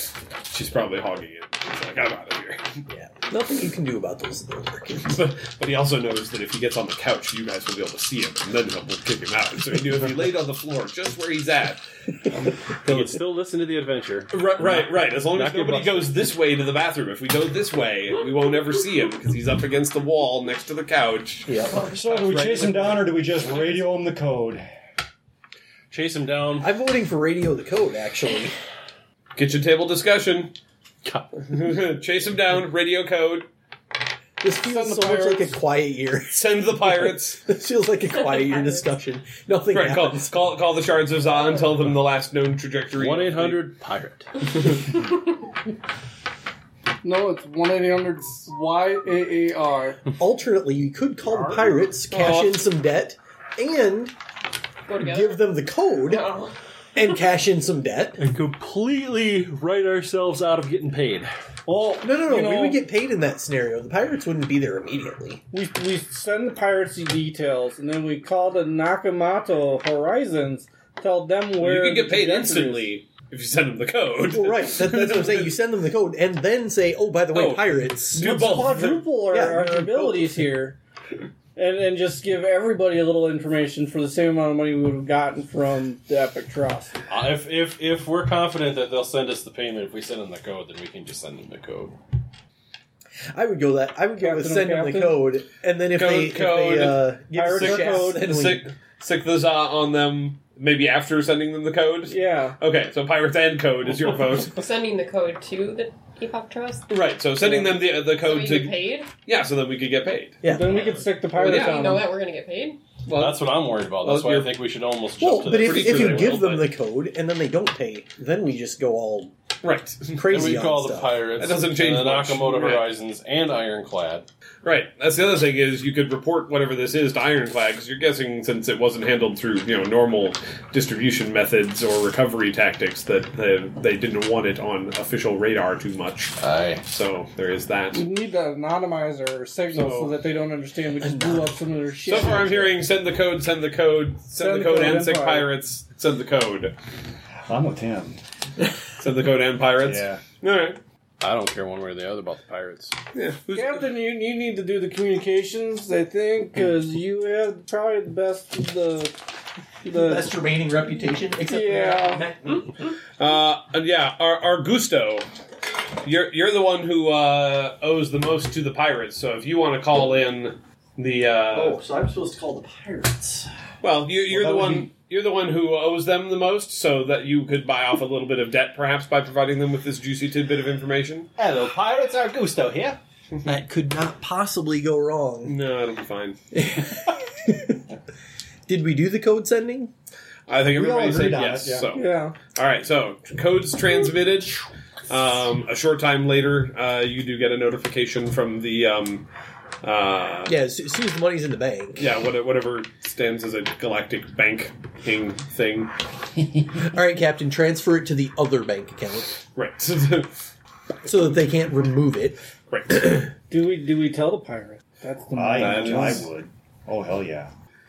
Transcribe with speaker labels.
Speaker 1: She's probably hogging it. He's like, I'm out of here. Yeah,
Speaker 2: nothing you can do about those little kids.
Speaker 1: But, but he also knows that if he gets on the couch, you guys will be able to see him, and then he'll kick him out. So he knew if he laid on the floor just where he's at,
Speaker 3: He would still listen to the adventure.
Speaker 1: Right, right, right. As long as
Speaker 3: Not get
Speaker 1: nobody goes this way to the bathroom. If we go this way, we won't ever see him because he's up against the wall next to the couch.
Speaker 4: Yeah. So do we chase him down or do we just radio him the code?
Speaker 3: Chase him down.
Speaker 2: I'm voting for Radio the Code, actually.
Speaker 1: Kitchen table discussion. Chase him down. Radio code.
Speaker 2: This feels so much like a quiet year.
Speaker 1: Send the pirates.
Speaker 2: this feels like a quiet year discussion. Nothing
Speaker 1: Right, call,
Speaker 2: happens.
Speaker 1: call call the shards of Zahn. Tell them the last known trajectory. One eight
Speaker 3: hundred pirate.
Speaker 5: No, it's 1 800 YAAR.
Speaker 2: Alternately, you could call the pirates, cash
Speaker 5: Oh.
Speaker 2: in some debt, and give them the code and cash in some debt.
Speaker 3: And completely write ourselves out of getting paid.
Speaker 2: Well, no, no, no.
Speaker 5: you know-
Speaker 2: we would get paid in that scenario. The pirates wouldn't be there immediately.
Speaker 5: We, we send the pirates the details, and then we call the Nakamoto Horizons, tell them
Speaker 1: You
Speaker 5: where.
Speaker 1: can get paid
Speaker 5: the
Speaker 1: instantly if you send them the code.
Speaker 2: Well, right. That, that's what I'm saying. You send them the code and then say, "Oh, by the way,
Speaker 1: Oh,
Speaker 2: pirates."
Speaker 1: do both.
Speaker 5: quadruple our,
Speaker 2: Yeah,
Speaker 5: our
Speaker 2: do both.
Speaker 5: abilities here, and and just give everybody a little information for the same amount of money we would have gotten from the Epic Trust.
Speaker 3: Uh, if, if if we're confident that they'll send us the payment, if we send them the code, then we can just send them the code.
Speaker 2: I would go that. I would go with
Speaker 3: Captain,
Speaker 2: send them the
Speaker 3: Captain.
Speaker 2: code, and then if
Speaker 1: Code,
Speaker 2: they, if
Speaker 1: code,
Speaker 2: they uh, give us
Speaker 1: pirate
Speaker 2: the
Speaker 1: code,
Speaker 2: shaft, then we-
Speaker 1: sick, sick the za on them. Maybe after sending them the code.
Speaker 5: Yeah.
Speaker 1: Okay, so pirates and code is your vote.
Speaker 6: Sending the code to the Epoch Trust.
Speaker 1: Right, so sending them the the
Speaker 6: So
Speaker 1: code
Speaker 6: we
Speaker 1: to
Speaker 6: get paid.
Speaker 1: yeah, so that we could get paid.
Speaker 2: Yeah.
Speaker 5: Then we could stick the
Speaker 6: We
Speaker 5: pirates
Speaker 6: already
Speaker 3: Um,
Speaker 5: on
Speaker 6: know
Speaker 5: them.
Speaker 6: that we're gonna get paid.
Speaker 3: Well, that's what I'm worried about. That's why I think we should almost jump
Speaker 2: Well,
Speaker 3: to
Speaker 2: but
Speaker 3: that.
Speaker 2: if, if you give them the code and then they don't pay, then we just go all
Speaker 1: right
Speaker 3: Then
Speaker 2: crazy.
Speaker 3: we call
Speaker 2: on
Speaker 3: the
Speaker 2: stuff.
Speaker 3: pirates.
Speaker 1: That doesn't change
Speaker 3: and the
Speaker 1: much.
Speaker 3: Nakamoto
Speaker 1: Right.
Speaker 3: Horizons and Ironclad.
Speaker 1: Right. That's the other thing is you could report whatever this is to Ironclad because you're guessing since it wasn't handled through you know normal distribution methods or recovery tactics that they, they didn't want it on official radar too much.
Speaker 3: Aye.
Speaker 1: So there is that.
Speaker 5: We need to anonymize our signals so,
Speaker 1: So-
Speaker 5: that they don't understand we just blew up some of their shit.
Speaker 1: So far, I'm hearing send the code, send the code, send, the code, and sick
Speaker 5: pirate.
Speaker 1: pirates, send the code,
Speaker 4: I'm with him.
Speaker 1: send the code and pirates.
Speaker 3: Yeah.
Speaker 1: All right.
Speaker 3: I don't care one way or the other about the pirates.
Speaker 1: Yeah.
Speaker 5: Captain, you, you need to do the communications, I think, because you have probably the best the the
Speaker 2: best remaining reputation. Except
Speaker 5: yeah.
Speaker 1: Uh, and yeah, Ar- Argusto, you're you're the one who uh, owes the most to the pirates. So if you want to call in the uh,
Speaker 2: Oh, so I'm supposed to call the pirates.
Speaker 1: well, you, you're
Speaker 2: Well,
Speaker 1: the
Speaker 2: that would
Speaker 1: one you're the one who owes them the most, so that you could buy off a little bit of debt, perhaps by providing them with this juicy tidbit of information.
Speaker 3: Hello, pirates. Argusto here.
Speaker 2: That could not possibly go wrong.
Speaker 1: No, it'll be fine.
Speaker 2: Did we do the code sending?
Speaker 1: I think
Speaker 2: We all
Speaker 1: everybody said
Speaker 2: agreed on
Speaker 1: yes.
Speaker 2: it, yeah.
Speaker 1: So
Speaker 5: Yeah.
Speaker 1: all right, so codes transmitted. Um, a short time later, uh, you do get a notification from the um, uh,
Speaker 2: Yeah, as, as soon as the money's in the bank.
Speaker 1: Yeah, what, whatever stands as a galactic bank thing. thing.
Speaker 2: All right, Captain, transfer it to the other bank account
Speaker 1: Right.
Speaker 2: so that they can't remove it.
Speaker 1: right.
Speaker 5: Do we do we tell the pirate? That's the
Speaker 2: Uh,
Speaker 4: I,
Speaker 5: mind.
Speaker 4: I would. Oh hell yeah!